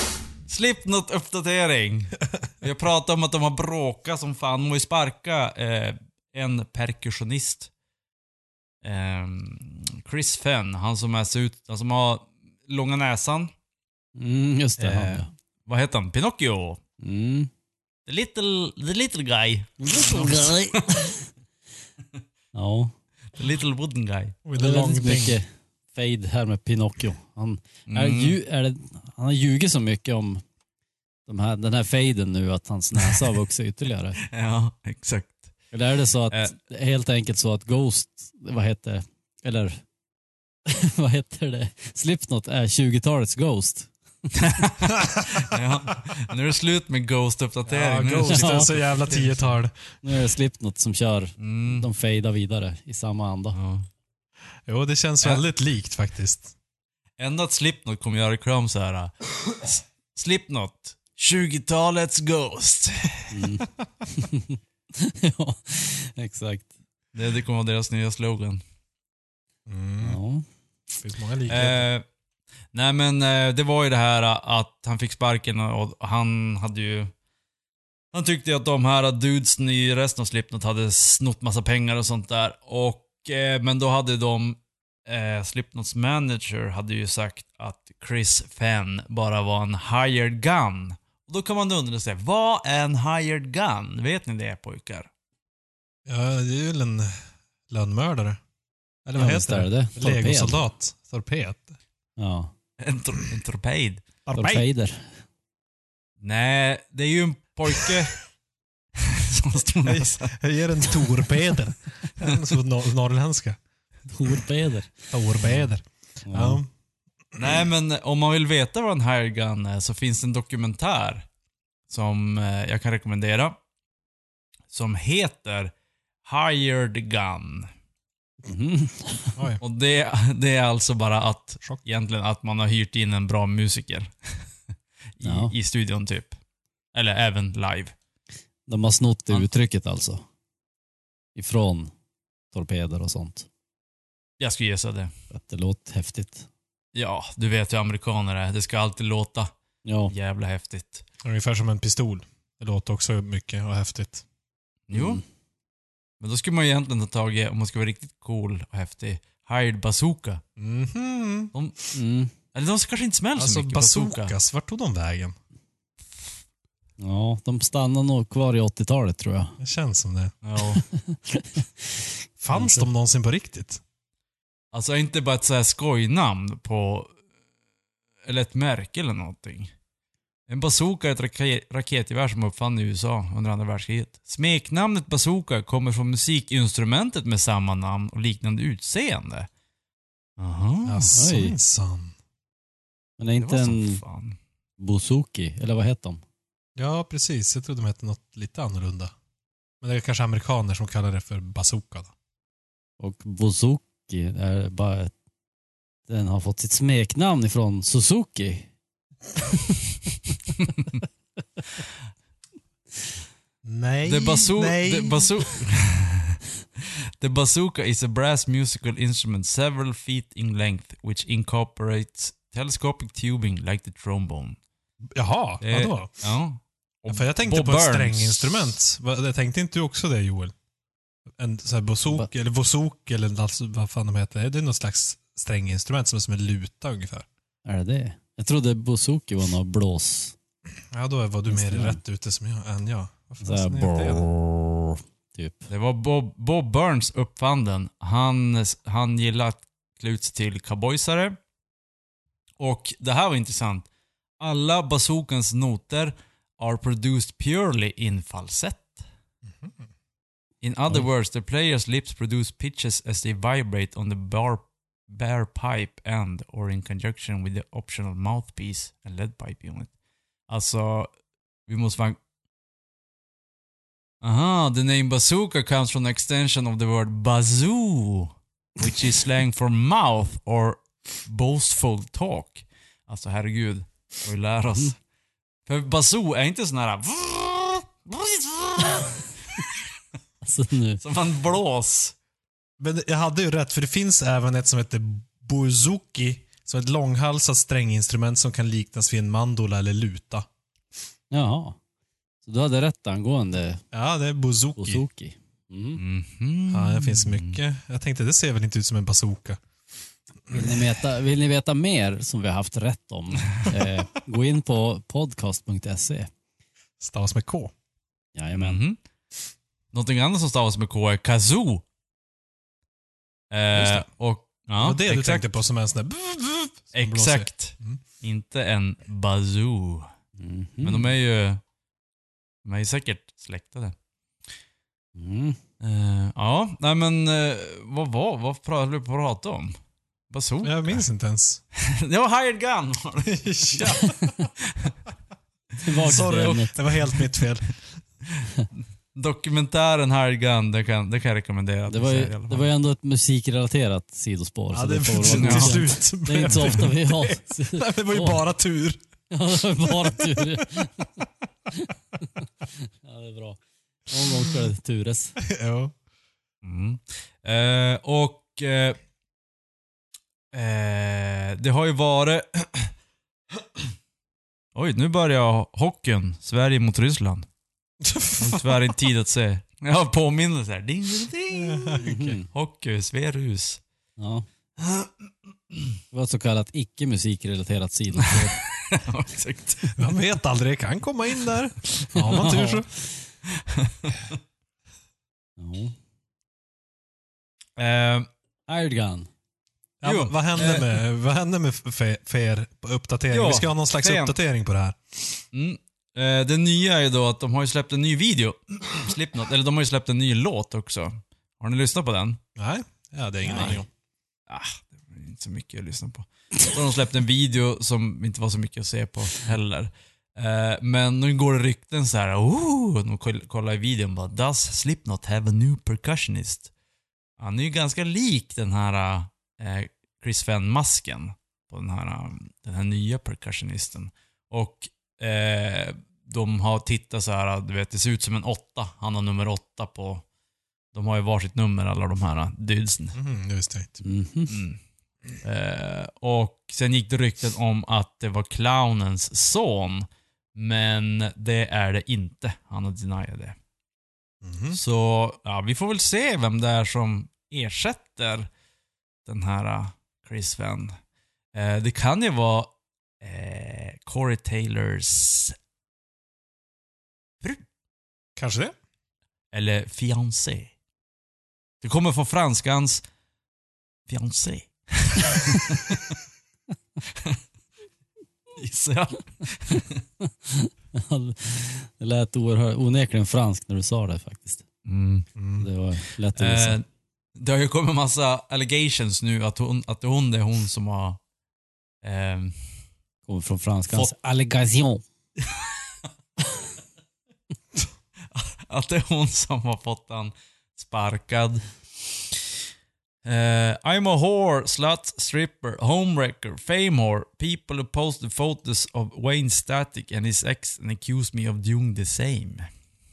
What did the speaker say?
Slipknot-uppdatering. Jag pratade om att de har bråkat som fan. De har ju sparkat eh, en perkussionist. Ehm, Chris Fenn, han som är ut, han som har långa näsan. Mm, just det. Eh. Vad heter han? Pinocchio. Mm. The little, the little guy. ja, The little wooden guy. With a är long thing. mycket fade här med Pinocchio. Han, är, Mm. ju, är det, han har ljugit så mycket om de här, den här faden nu att hans näsa har vuxit ytterligare. Ja, exakt. Eller är det så att, Eh. är helt enkelt så att Ghost, vad heter eller vad heter det? Slipknot är 20-talets Ghost. ja. Nu är det slut med Ja, Ghost-uppdatering. Nu är det Ghost är så jävla tiotal. Nu är det Slipknot som kör. Mm. De fejdar vidare i samma anda. Ja. Jo, det känns Ja. väldigt likt faktiskt. Ändå att Slipknot kommer göra reklam så här. Slipknot, 20-talets Ghost. Mm. ja, exakt. Det, det kommer vara deras nya slogan. Mm. Ja. Det finns många likheter. Eh, nej men eh, det var ju det här äh, att han fick sparken och, han hade ju... Han tyckte ju att de här dudesen i resten av Slipknot hade snott massa pengar och sånt där. Och, eh, men då hade de... Eh, Slipknots manager hade ju sagt att Chris Fenn bara var en hired gun. Och då kan man undra sig, vad är en hired gun? Vet ni det pojkar? Ja, det är väl en lönnmördare. Eller vad Ja, heter det? det. Legosoldat. Torped. Ja. En, tor- en torped? Torpeder. Nej, det är ju en pojke som står Jag, ger en torpeder. Nor- norrländska. Torpeder. Torpeder. Ja. Ja. Nej, men om man vill veta vad en hired gun är så finns det en dokumentär som eh, jag kan rekommendera. Som heter Hired Gun. Oj. Och det, det är alltså bara att, Chock. egentligen att man har hyrt in en bra musiker. I, Ja. I studion typ. Eller även live. De har snott det uttrycket alltså. Ifrån torpeder och sånt. Jag skulle gissa det. Att det låter häftigt. Ja, du vet hur amerikaner är. Det ska alltid låta Ja. jävla häftigt. Ungefär som en pistol. Det låter också mycket och häftigt. Jo. Mm. Men då skulle man ju egentligen ta tag i, om man ska vara riktigt cool och häftig, Hired Bazooka. Mhm. De, Mm. eller de kanske inte smäller så Alltså mycket bazooka. bazookas, vart tog de vägen? Ja, de stannar nog kvar i 80-talet tror jag. Det känns som det. Ja. Fanns de någonsin på riktigt? Alltså inte bara ett så här skojnamn på, eller ett märke eller någonting. En bazooka är ett rake- raketgevär som uppfann i USA under andra världskriget. Smeknamnet bazooka kommer från musikinstrumentet med samma namn och liknande utseende. Aha. Jaså oj. minsann. Men är inte en fan. bouzouki, eller vad heter de? Ja, precis. Jag trodde de hette något lite annorlunda. Men det är kanske amerikaner som kallar det för bazooka då. Och bouzouki är bara den har fått sitt smeknamn ifrån Suzuki. Nej, The, bazoo- nej. the, bazoo- the bazooka is a brass musical instrument several feet in length which incorporates telescopic tubing like the trombone. Jaha, Det- vadå? Ja. Och För jag tänkte Bob på ett stränginstrument. Jag tänkte inte du också det Joel? En sån här bozouk, eller vozouk eller vad fan de heter. Det är något slags stränginstrument som är som en luta ungefär. Är det det? Jag trodde bouzouki var något blås. Ja, då var du mer rätt ute som jag, än jag. Vad Så här, typ. Det var Bob, Bob Burns uppfann den. Han, han gillade att klä ut sig till cowboysare. Och det här var intressant. Alla bazookans noter are produced purely in falsett. In other words, the player's lips produce pitches as they vibrate on the bar, bare pipe end or in conjunction with the optional mouthpiece and lead pipe unit. Alltså, vi måste vara... Aha, the name bazooka comes from an extension of the word bazoo, which is slang for mouth or boastful talk. Alltså herregud, får vi lära oss. Mm. För bazoo är inte sån här... Alltså nu. Som en blås. Men jag hade ju rätt, för det finns även ett som heter bouzouki. Som är ett långhalsat stränginstrument som kan liknas vid en mandola eller luta. Jaha. Så du hade rätt angående Ja, det är bouzouki. bouzouki. Mm. Mhm. Ja, det finns mycket. Jag tänkte, det ser väl inte ut som en bazooka. Vill, ni veta, vill ni veta mer som vi har haft rätt om? Eh, gå in på podcast.se. Stavas med K. Jajamän. Mhm. Någonting annat som stavas med K är kazoo. Eh, det. och, ja, det var det du tänkte på som en sån där... Exakt. Mm. Inte en bazoo. Mhm. Men de är ju... De är ju säkert släktade. Mm. Eh, ja, nej men eh, vad var vad pratade vi på att prata om? Bazooka? Jag minns inte ens. Ja, Hired Gun var det. sorry. Det var helt mitt fel. Dokumentären Hired Gun, det kan, det kan jag rekommendera. att Det var, ju, det var ju ändå ett musikrelaterat sidospår. Ja, så det, det, får till, Ja. slut Det är inte så ofta vi har... Nej, det var ju bara tur. Ja, det var bara tur. ja, det är bra. Någon gång ska det tures. ja. Mm. Eh, och eh, eh, det har ju varit... Oj, nu börjar hockeyn. Sverige mot Ryssland. Har tyvärr inte tid att se. Jag har påminnelse här. Ding, ding, ding. Mhm. Hockey, Sverus. Ja. Det var ett så kallat icke musikrelaterat sidospår. Exakt. Man vet aldrig, det kan komma in där. Har man tur så. Ja. Eh, Hired Gun. Ja, Jo, vad- hände eh, med, vad hände med fe- för er på uppdatering? Ja, Vi ska ha någon slags sen. uppdatering på det här. Mm. Eh, det nya är då att de har ju släppt en ny video. Slipknot. Eller de har ju släppt en ny låt också. Har ni lyssnat på den? Nej, ja, det är ingen Nej. aning om. Ah, det var inte så mycket att lyssna på. Så har de släppt en video som inte var så mycket att se på heller. Eh, men nu går det rykten så här. Oh, de koll- kollar i videon bara. Does Slipknot have a new percussionist? Han är ju ganska lik den här eh, Chris Fenn-masken på den här, eh, den här nya percussionisten. Och eh, de har tittat så här, du vet det ser ut som en åtta. Han har nummer åtta på... De har ju varsitt nummer alla de här dudesen. Mhm, det visste jag inte. Mhm. Mm. Eh, och sen gick det rykten om att det var clownens son. Men det är det inte. Han har deniat det. Mhm. Så ja, vi får väl se vem det är som ersätter den här uh, Chris Venn. Eh, det kan ju vara eh, Corey Taylors Kanske det? eller fiancé. Det kommer från franskans fiancé. Gissar jag. Det lät oerhört, onekligen franskt när du sa det faktiskt. Mm. Mm. Det var lätt att gissa. Eh, det har ju kommit massa allegations nu att hon, att hon är hon som har... ehm, Kommer från franskans allégation. att det är hon som har fått han sparkad. Eh, I'm a whore, slut, stripper, homewrecker, fame whore. People who posted photos of Wayne Static and his ex and accused me of doing the same.